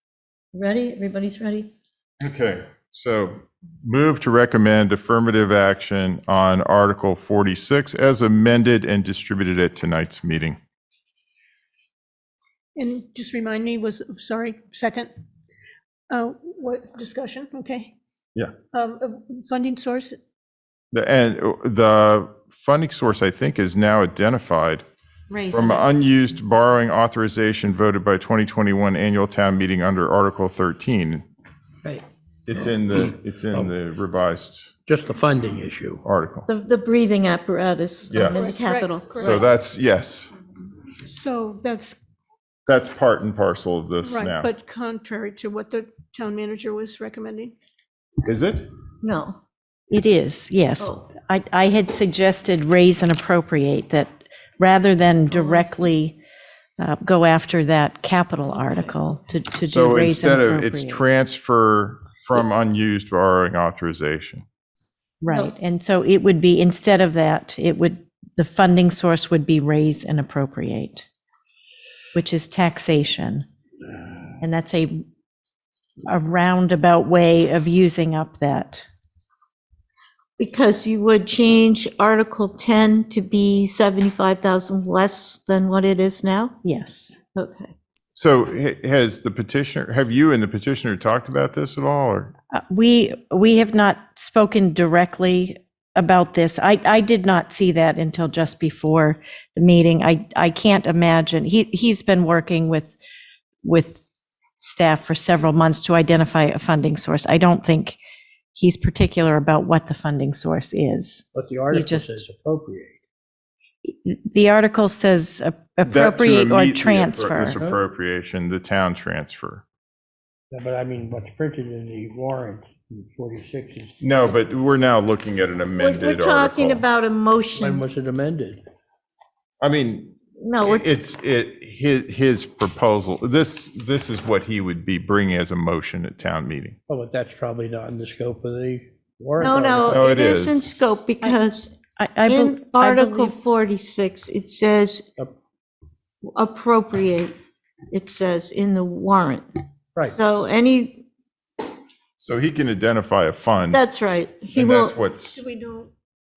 Ready? Everybody's ready? Okay, so move to recommend affirmative action on Article 46 as amended and distributed at tonight's meeting. And just remind me, was, sorry, second, uh, what, discussion, okay? Yeah. Um, uh, Funding source, The- And uh, the funding source, I think, is now identified from unused borrowing authorization voted by 2021 annual town meeting under Article 13. Right. It's in the, it's in the revised Just the funding issue. article. The, the breathing apparatus um, in the Yes. capital. So that's, yes, so that's that's part and parcel of this right, now. but contrary to what the town manager was recommending. Is it? No. It is, yes. Oh. I, I had suggested raise and appropriate that rather than directly uh, go after that capital article to, to do So raise and instead of, it's appropriate. transfer from unused borrowing authorization. Right, and so it would be, instead of that, it would, the funding source would be raise and appropriate, which is taxation. And that's a, a roundabout way of using up that. Because you would change Article 10 to be 75,000 less than what it is now? Yes, Okay. So ha- has the petitioner, have you and the petitioner talked about this at all, or? Uh, we we have not spoken directly about this. I I did not see that until just before the meeting. I I can't imagine. He he's been working with with staff for several months to identify a funding source. I don't think he's particular about what the funding source is. But the article just- says appropriate. The article says a- that to appropriate or immediately appro- transfer. This appropriation, the town transfer. Yeah, But I mean, what's printed in the warrant, in 46 is, No, but we're now looking at an We're amended we're article. talking about a when motion. was it amended? I mean, No, we're- it's, it, his, his proposal, this, this is what he would be bringing as a motion at town meeting. Oh, but that's probably not in the scope of the warrant. no, No, no, it Oh, it is in is. scope because I- I bel- in I Article believe- 46, it says Up. appropriate, it says in the warrant. Right. So any, So he can identify a fund, that's right. He and will, that's what's, Do we know